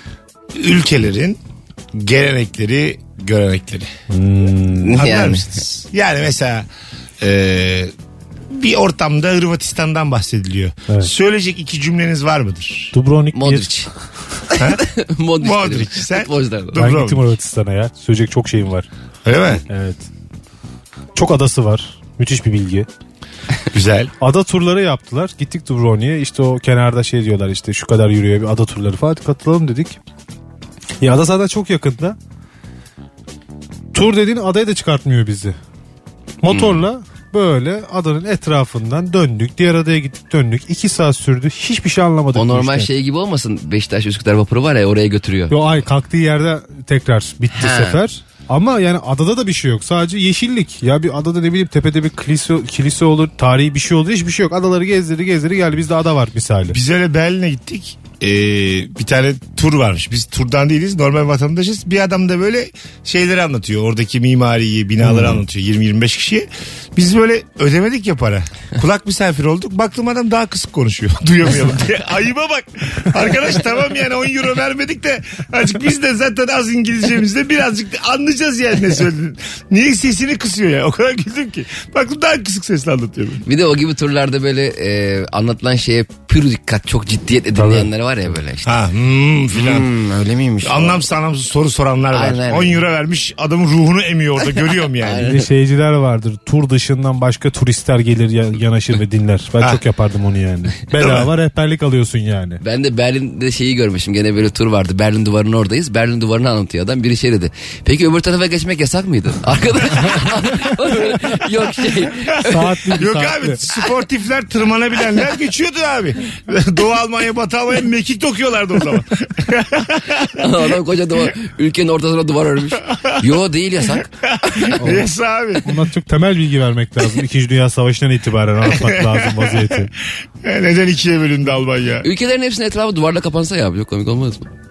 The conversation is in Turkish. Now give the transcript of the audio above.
Ülkelerin gelenekleri, görenekleri. Anlar Yani. mısınız? Yani mesela e, bir ortamda Hırvatistan'dan bahsediliyor. Söyleyecek iki cümleniz var mıdır? Dubrovnik Modric. Modric. Modric, sen- Futbolculardan. Ben Dubrovnik. gittim Hırvatistan'a ya. Söyleyecek çok şeyim var. Öyle mi? Evet. Çok adası var. Müthiş bir bilgi. Güzel. Ada turları yaptılar. Gittik Dubrovnik'e. İşte o kenarda şey diyorlar işte şu kadar yürüyor bir ada turları falan. Hadi katılalım dedik. Ya ada zaten çok yakında. Tur dediğin adaya da çıkartmıyor bizi. Motorla böyle adanın etrafından döndük. Diğer adaya gittik döndük. İki saat sürdü. Hiçbir şey anlamadık. O bu normal işten. şey gibi olmasın. Beşiktaş Üsküdar vapuru var ya oraya götürüyor. Yo ay kalktığı yerde tekrar bitti He. sefer. Ama yani adada da bir şey yok. Sadece yeşillik. Ya bir adada ne bileyim tepede bir kilise, kilise olur, tarihi bir şey olur. Hiçbir şey yok. Adaları gezdirdi gezdirdi geldi. Bizde ada var misali. Biz öyle Berlin'e gittik. Ee, bir tane tur varmış. Biz turdan değiliz. Normal vatandaşız. Bir adam da böyle şeyleri anlatıyor. Oradaki mimariyi, binaları anlatıyor. 20-25 kişiye. Biz böyle ödemedik ya para. Kulak misafir olduk. Baktım adam daha kısık konuşuyor. Duyamayalım diye. Ayıba bak. Arkadaş tamam yani 10 euro vermedik de azıcık biz de zaten az İngilizcemizde birazcık da anlayacağız yani ne söylediğini. Niye sesini kısıyor ya? O kadar güldüm ki. Baktım daha kısık sesle anlatıyor. Bir de o gibi turlarda böyle e, anlatılan şeye pür dikkat çok ciddiyetle dinleyenler var ya böyle işte. Ha hmm, filan. Hmm, öyle miymiş? Anlamsız anlamsız soru soranlar var. Aynen. 10 euro vermiş adamın ruhunu emiyor orada görüyorum yani. Bir de şeyciler vardır. Tur dışından başka turistler gelir ya- yanaşır ve dinler. Ben çok yapardım onu yani. Bedava rehberlik alıyorsun yani. Ben de Berlin'de şeyi görmüşüm. Gene böyle tur vardı. Berlin duvarının oradayız. Berlin duvarını anlatıyor adam. Biri şey dedi. Peki öbür tarafa geçmek yasak mıydı? Arkadaş. Yok şey. Saatli bir Yok saatli. abi sportifler tırmanabilenler geçiyordu abi. Doğu Almanya Batı Almanya mekik dokuyorlardı o zaman. Adam koca duvar. Ülkenin ortasına duvar örmüş. Yo değil yasak. yes abi. Bundan çok temel bilgi vermek lazım. İkinci Dünya Savaşı'ndan itibaren anlatmak lazım vaziyeti. E, Neden ikiye bölündü Almanya? Ülkelerin hepsinin etrafı duvarla kapansa ya. Çok komik olmaz mı?